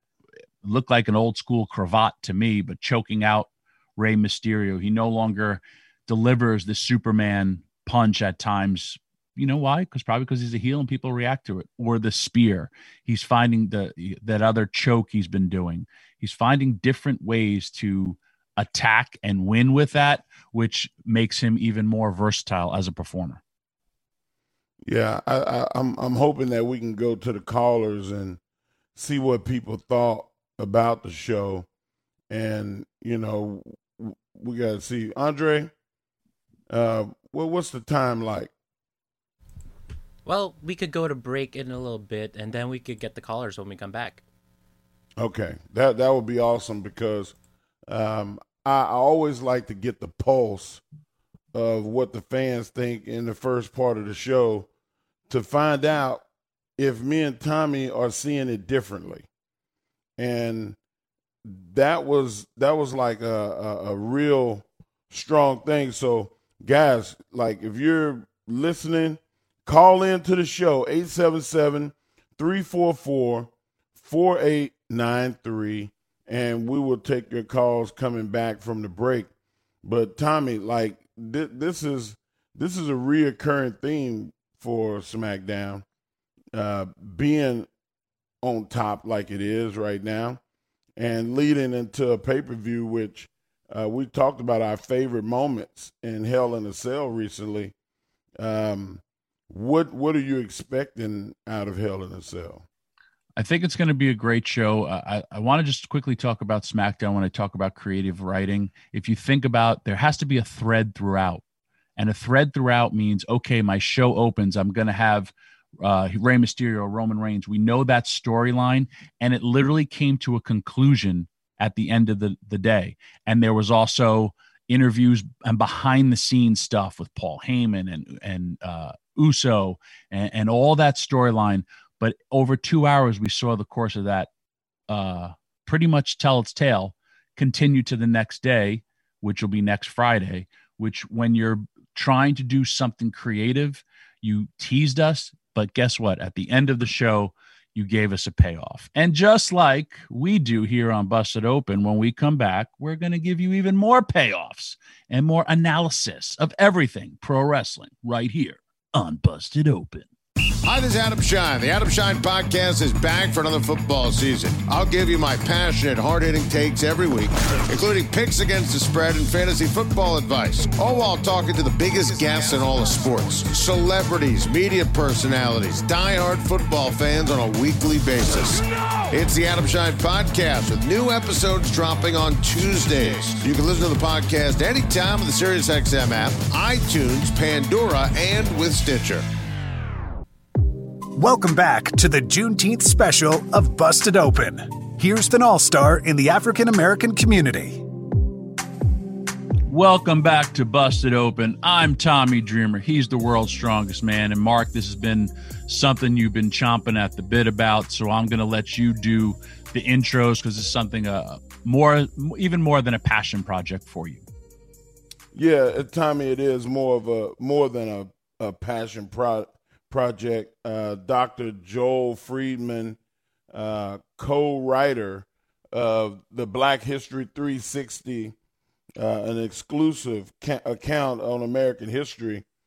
looked like an old school cravat to me, but choking out Rey Mysterio. He no longer delivers the Superman punch at times. You know why? Because probably because he's a heel and people react to it. Or the spear. He's finding the that other choke he's been doing. He's finding different ways to attack and win with that, which makes him even more versatile as a performer. Yeah, I, I, I'm I'm hoping that we can go to the callers and see what people thought about the show, and you know we got to see Andre. Uh, well, what's the time like? Well, we could go to break in a little bit, and then we could get the callers when we come back. Okay, that that would be awesome because um, I, I always like to get the pulse of what the fans think in the first part of the show to find out if me and Tommy are seeing it differently, and that was that was like a, a, a real strong thing. So, guys, like if you're listening, call in to the show 877 344 4893 and we will take your calls coming back from the break. But Tommy, like th- this is this is a reoccurring theme for SmackDown, uh, being on top like it is right now, and leading into a pay per view which uh, we talked about our favorite moments in Hell in a Cell recently. Um, what what are you expecting out of Hell in a Cell? I think it's going to be a great show. Uh, I, I want to just quickly talk about SmackDown when I talk about creative writing. If you think about, there has to be a thread throughout, and a thread throughout means okay, my show opens. I'm going to have uh, Rey Mysterio, Roman Reigns. We know that storyline, and it literally came to a conclusion at the end of the, the day. And there was also interviews and behind the scenes stuff with Paul Heyman and and uh, Uso and, and all that storyline. But over two hours, we saw the course of that uh, pretty much tell its tale, continue to the next day, which will be next Friday. Which, when you're trying to do something creative, you teased us, but guess what? At the end of the show, you gave us a payoff. And just like we do here on Busted Open, when we come back, we're going to give you even more payoffs and more analysis of everything pro wrestling right here on Busted Open. Hi, this is Adam Schein. The Adam Schein podcast is back for another football season. I'll give you my passionate, hard hitting takes every week, including picks against the spread and fantasy football advice, all while talking to the biggest guests in all of sports celebrities, media personalities, die-hard football fans on a weekly basis. It's the Adam Schein podcast with new episodes dropping on Tuesdays. You can listen to the podcast anytime with the SiriusXM app, iTunes, Pandora, and with Stitcher. Welcome back to the Juneteenth special of Busted Open. Here's an all star in the African American community. Welcome back to Busted Open. I'm Tommy Dreamer. He's the world's strongest man. And Mark, this has been something you've been chomping at the bit about. So I'm going to let you do the intros because it's something uh, more, even more than a passion project for you. Yeah, Tommy, it is more of a more than a, a passion pro- project. Uh, Dr. Joel Freedman, uh, co-writer of the Black History 360 uh, an exclusive ca- account on American history.